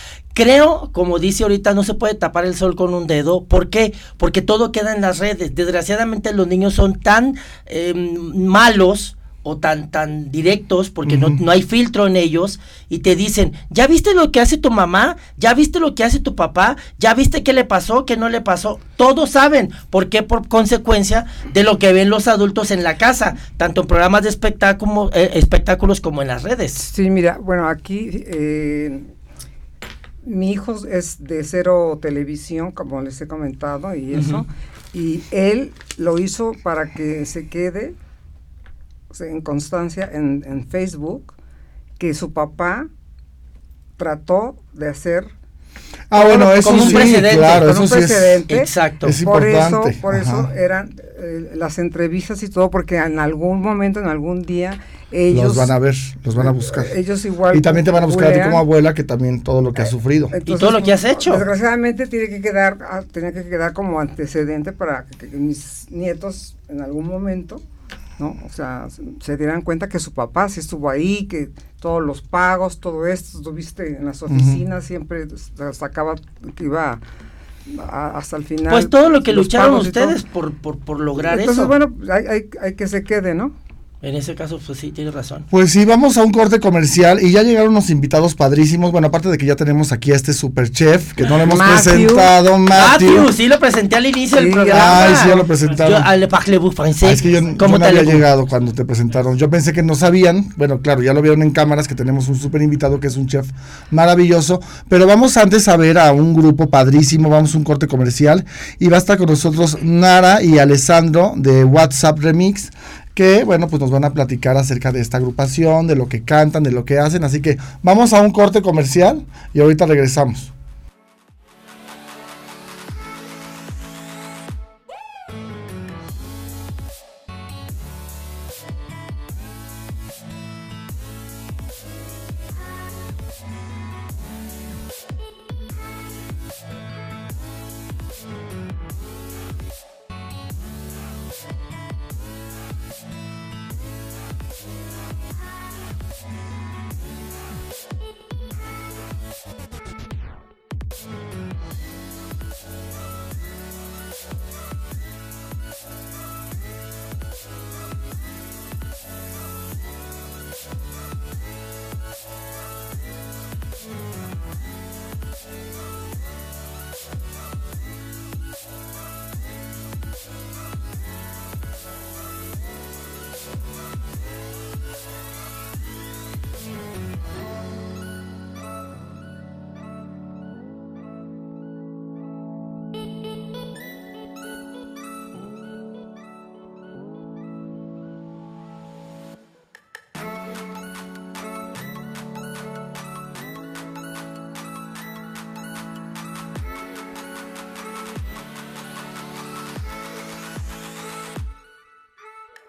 Creo, como dice ahorita, no se puede tapar el sol con un dedo. ¿Por qué? Porque todo queda en las redes. Desgraciadamente los niños son tan eh, malos o tan tan directos porque no, no hay filtro en ellos y te dicen, ¿ya viste lo que hace tu mamá? ¿Ya viste lo que hace tu papá? ¿Ya viste qué le pasó? ¿Qué no le pasó? Todos saben, porque por consecuencia de lo que ven los adultos en la casa, tanto en programas de espectáculo, eh, espectáculos como en las redes. Sí, mira, bueno, aquí eh, mi hijo es de cero televisión, como les he comentado, y eso, Ujú. y él lo hizo para que se quede o sea, en constancia en, en Facebook que su papá trató de hacer Ah, bueno, eso como un sí, precedente, claro, con eso un sí es- precedente. Exacto. Es por importante. eso, por eso Ajá. eran eh, las entrevistas y todo, porque en algún momento, en algún día, ellos los van a ver, los van a buscar. Ellos igual. Eh, y también te van a buscar a ti bulean. como abuela, que también todo lo que has sufrido. Entonces, todo lo que has hecho. Desgraciadamente tiene que quedar, ah, tenía que quedar como antecedente para que, que mis nietos en algún momento, ¿no? O sea, se- se dieran cuenta que su papá sí estuvo ahí, que todos los pagos, todo esto, estuviste en las oficinas, siempre s- sacaba, que iba a- hasta el final. Pues todo lo que los lucharon pagos y todo. ustedes por, por, por lograr Entonces, eso. bueno, pues, hay, hay- hay que se quede, ¿no? En ese caso, pues sí, tienes razón. Pues sí, vamos a un corte comercial y ya llegaron unos invitados padrísimos. Bueno, aparte de que ya tenemos aquí a este super chef que no lo hemos Matthew. presentado, Matthew. Matthew, sí lo presenté al inicio del Sí, programa. Ay, sí, ya lo presentaron. Yo, al Parle vous Ah, français. es que yo, yo ¿Cómo no te había le- llegado cuando te presentaron. Yo pensé que no sabían. Bueno, claro, ya lo vieron en cámaras que tenemos un súper invitado que es un chef maravilloso. Pero vamos antes a ver a un grupo padrísimo. Vamos a un corte comercial. Y va a estar con nosotros Nara y Alessandro de WhatsApp Remix. Que bueno, pues nos van a platicar acerca de esta agrupación, de lo que cantan, de lo que hacen. Así que vamos a un corte comercial y ahorita regresamos.